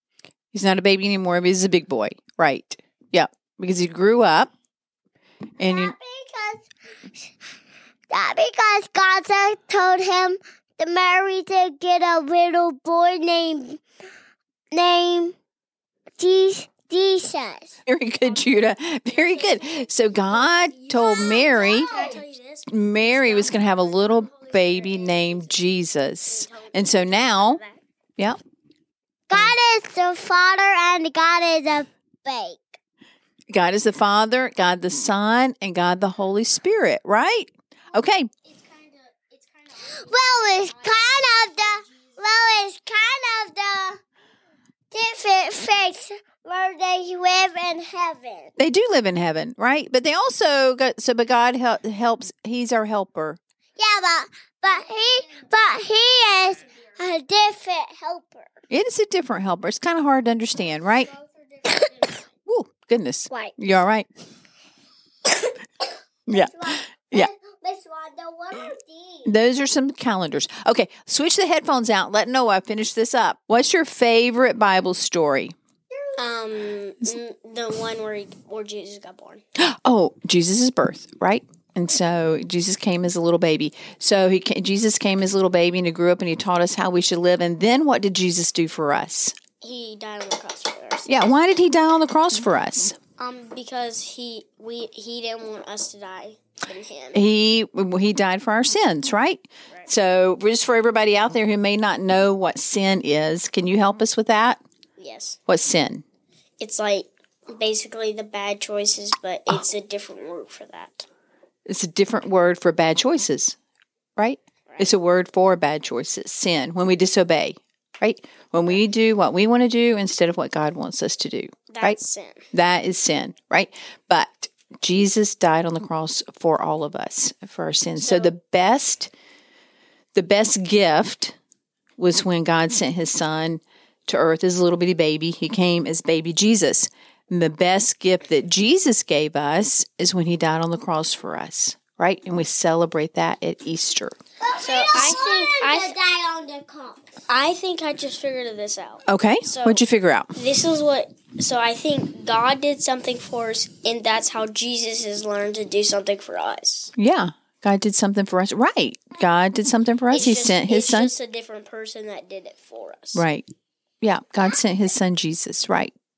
he's not a baby anymore, but he's a big boy. Right. Yeah. Because he grew up and you, That because that because God said- told him to Mary to get a little boy named named Je- Jesus. very good, Judah. Very good. So God told Mary Can I tell you this? Mary was gonna have a little baby named Jesus. And so now yeah. Mm. God is the Father and God is a bake. God is the Father, God the Son, and God the Holy Spirit, right? Okay. Well, it's kind of the well, it's kind of the different things where they live in heaven. They do live in heaven, right? But they also got so but God hel- helps he's our helper. Yeah, but but he but he is a different helper. It is a different helper. It's kind of hard to understand, right? Woo, goodness. Right. You all right? yeah. Yeah. Miss Wanda, what are these? Those are some calendars. Okay, switch the headphones out. Let Noah finish this up. What's your favorite Bible story? Um, n- the one where he, where Jesus got born. Oh, Jesus' birth, right? And so Jesus came as a little baby. So he ca- Jesus came as a little baby and he grew up and he taught us how we should live. And then what did Jesus do for us? He died on the cross for us. Yeah, why did he die on the cross for us? Um, because he we he didn't want us to die in him. he he died for our sins, right? So just for everybody out there who may not know what sin is, can you help us with that? Yes, What's sin? it's like basically the bad choices, but it's a different word for that. It's a different word for bad choices, right? It's a word for bad choices, sin, when we disobey, right? When we do what we want to do instead of what God wants us to do, That's right? sin. That is sin, right? But Jesus died on the cross for all of us for our sins. So, the best the best gift was when God sent his son to earth as a little bitty baby. He came as baby Jesus. And the best gift that Jesus gave us is when he died on the cross for us, right? And we celebrate that at Easter. So I think I th- die on the cross. I think I just figured this out. Okay. So- What'd you figure out? This is what. So I think God did something for us, and that's how Jesus has learned to do something for us. Yeah. God did something for us. Right. God did something for us. It's he just- sent his it's son. just a different person that did it for us. Right. Yeah. God sent his son Jesus. Right.